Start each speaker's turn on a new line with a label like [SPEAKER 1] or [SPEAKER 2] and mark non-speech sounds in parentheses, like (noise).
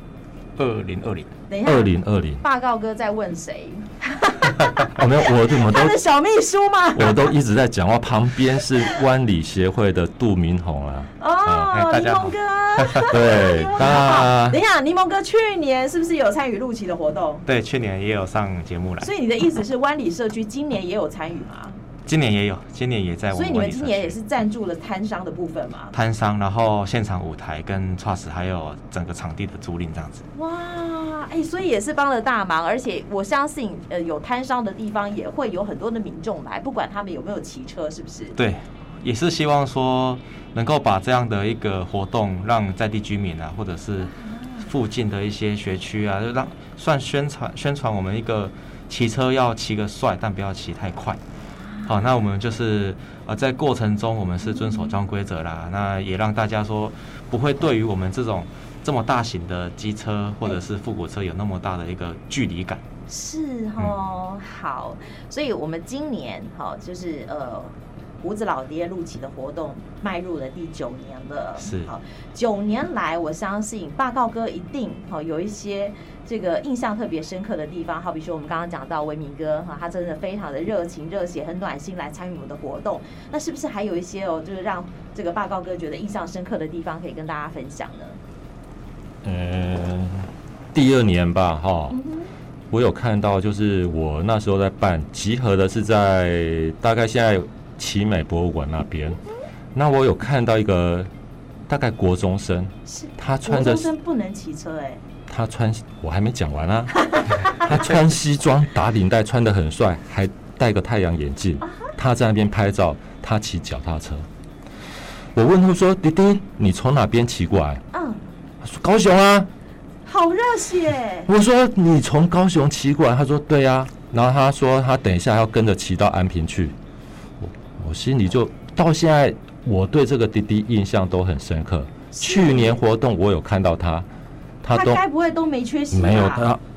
[SPEAKER 1] 二零二零，
[SPEAKER 2] 等一下，
[SPEAKER 3] 二零二零？
[SPEAKER 2] 报告哥在问谁？
[SPEAKER 3] 哦，没有，我怎
[SPEAKER 2] (laughs)
[SPEAKER 3] 么都
[SPEAKER 2] 他的小秘书吗？
[SPEAKER 3] 我都一直在讲话，旁边是湾里协会的杜明宏啊。
[SPEAKER 1] 哎
[SPEAKER 2] 哦，
[SPEAKER 1] 大
[SPEAKER 2] 柠
[SPEAKER 1] 家
[SPEAKER 2] 檬
[SPEAKER 1] 好
[SPEAKER 2] 哥。
[SPEAKER 3] (laughs) 对，
[SPEAKER 2] 哦 (laughs)
[SPEAKER 3] 那
[SPEAKER 2] 等一下，柠檬哥去年是不是有参与陆琪的活动？
[SPEAKER 1] 对，去年也有上节目来，
[SPEAKER 2] 所以你的意思是湾里社区今年也有参与吗？
[SPEAKER 1] 今年也有，今年也在我
[SPEAKER 2] 所
[SPEAKER 1] 们
[SPEAKER 2] 以
[SPEAKER 1] 文
[SPEAKER 2] 你们
[SPEAKER 1] 理社
[SPEAKER 2] 今年也
[SPEAKER 1] 区
[SPEAKER 2] 是赞助了摊商的部分吗？
[SPEAKER 1] 摊商，然后现场舞台跟 trust 还有整个场地的租赁这样子。
[SPEAKER 2] 哇，哎、所以也是帮了大忙，而且我相信，呃，有摊商的地方也会有很多的民众来，不管他们有没有骑车，是不是？
[SPEAKER 1] 对，也是希望说能够把这样的一个活动让在地居民啊，或者是附近的一些学区啊，就让算宣传宣传我们一个骑车要骑个帅，但不要骑太快。好，那我们就是呃，在过程中我们是遵守交通规则啦，那也让大家说不会对于我们这种这么大型的机车或者是复古车有那么大的一个距离感。
[SPEAKER 2] 是哦，好，所以我们今年哈、就是呃。胡子老爹录起的活动迈入了第九年了，
[SPEAKER 1] 是
[SPEAKER 2] 好九年来，我相信霸告哥一定好、有一些这个印象特别深刻的地方，好比说我们刚刚讲到维明哥哈、他真的非常的热情热血，很暖心来参与我们的活动。那是不是还有一些哦，就是让这个霸告哥觉得印象深刻的地方可以跟大
[SPEAKER 3] 呃
[SPEAKER 2] 家分享呢？
[SPEAKER 3] 嗯，第二年吧，哈，我有看到，就是我那时候在办集合的是在大概现在奇美博物馆那边，那我有看到一个大概国中生，
[SPEAKER 2] 是
[SPEAKER 3] 他
[SPEAKER 2] 国
[SPEAKER 3] 穿着
[SPEAKER 2] 中生不能骑车哎、
[SPEAKER 3] 他穿我还没讲完啊， (laughs) 他穿西装打领带，穿得很帅，还戴个太阳眼镜，
[SPEAKER 2] 啊
[SPEAKER 3] 他在那边拍照，他骑脚踏车。我问他说：“弟弟，你从哪边骑过来
[SPEAKER 2] 嗯，？”
[SPEAKER 3] 他说：“高雄啊。”
[SPEAKER 2] 好热血，
[SPEAKER 3] 我说你从高雄骑过来，他说对啊，然后他说他等一下要跟着骑到安平去，我我心里就到现在我对这个滴滴印象都很深刻。去年活动我有看到他，他
[SPEAKER 2] 他
[SPEAKER 3] 都
[SPEAKER 2] 该不会啊都没缺席吧？
[SPEAKER 3] 没有他，